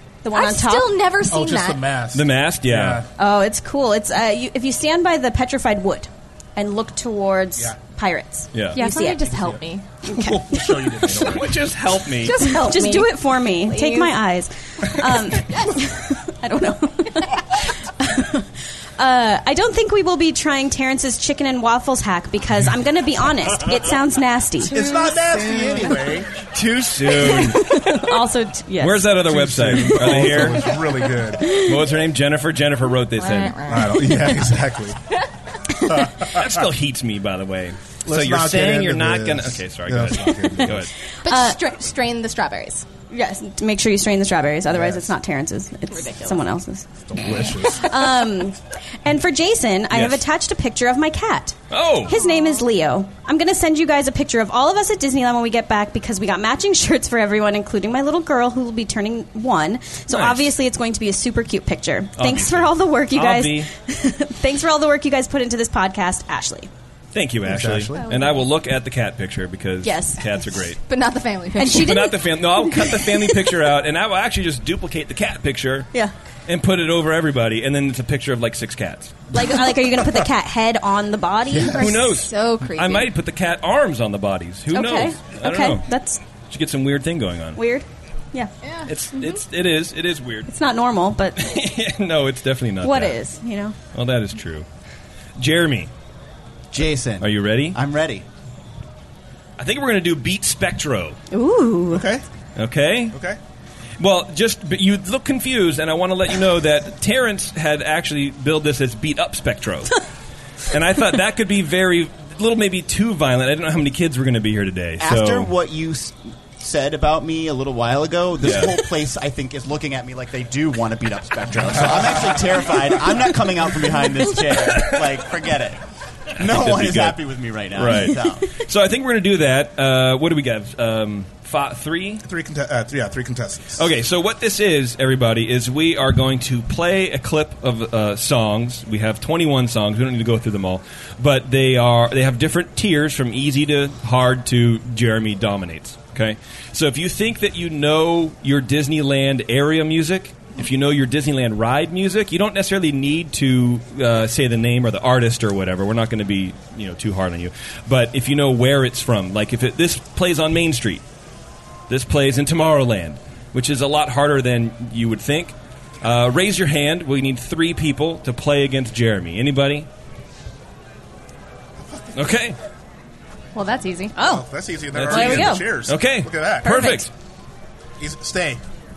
The one on I've top. still never seen Oh, just that. the mask. The mask, yeah. oh, it's cool. It's uh, you, if you stand by the petrified wood and look towards Yeah. pirates. Yeah. Yeah, You see somebody it. just help me. We'll show you the video. Someone just help me. Just help. Just me. do it for me. Take my eyes. Um, I don't know. Uh, I don't think we will be trying Terrence's chicken and waffles hack because I'm going to be honest. It sounds nasty. It's not nasty anyway. Too soon. also, t- yes. Oh, Where's that other website? Are they Oh, It here? was really good. What's her name? Jennifer. Jennifer wrote this in. I don't, yeah, exactly. That still heats me, by the way. so Let's you're not get saying you're into not this. gonna? Okay, sorry. No, Go let's not get ahead. into go ahead. But stra- strain the strawberries. Uh, Yes, to make sure you strain the strawberries. Otherwise, Yes. it's not Terrence's. It's Ridiculous. someone else's. Delicious. Um, And for Jason, I have Yes. attached a picture of my cat. Oh. His name is Leo. I'm going to send you guys a picture of all of us at Disneyland when we get back because we got matching shirts for everyone, including my little girl who will be turning one. So Nice. obviously, it's going to be a super cute picture. Thanks Obviously. for all the work you guys. Obvi. Thanks for all the work you guys put into this podcast, Ashley. Thank you, Ashley. Ashley. And I will look at the cat picture because Yes. cats are great. But not the family picture. And she But didn't. not the family. No, I'll cut the family picture out, and I will actually just duplicate the cat picture. Yeah. And put it over everybody, and then it's a picture of like six cats. like, like, are you going to put the cat head on the body? or Who knows? so creepy. I might put the cat arms on the bodies. Who Okay. knows? I don't okay. know. That's Should get some weird thing going on. weird. Yeah. It's Mm-hmm. it's it is it is weird. It's not normal, but no, it's definitely not. what that. is, you know? Well, that is true. Jeremy, Jason. are you ready? I'm ready. I think we're going to do Beat Spectro. Ooh. Okay. Okay. Okay. Well, just but you look confused, and I want to let you know that Terrence had actually billed this as Beat Up Spectro, and I thought that could be very a little, maybe too violent. I don't know how many kids were going to be here today. After so. what you s- said about me a little while ago, this Yeah. whole place, I think, is looking at me like they do want to beat up Spectro. So I'm actually terrified. I'm not coming out from behind this chair. Like, forget it. think that'd one be is good. happy with me right now, I Right. can tell. so I think we're going to do that. Uh, what do we got? Um, five, three? Three, conte- uh, three, yeah, three contestants. Okay, so what this is, everybody, is we are going to play a clip of uh, songs. We have 21 songs. We don't need to go through them all, but they are they have different tiers from easy to hard to Jeremy dominates. Okay, so if you think that you know your Disneyland area music. If you know your Disneyland ride music, you don't necessarily need to uh, say the name or the artist or whatever. We're not going to be, you know, too hard on you. But if you know where it's from, like if it, this plays on Main Street, this plays in Tomorrowland, which is a lot harder than you would think. Uh, raise your hand. We need three people to play against Jeremy. Anybody? Okay. Well, that's easy. Oh, that's easy. They're That's already in easy. There the we go. chairs. Okay. Look at that. Perfect. He's, stay.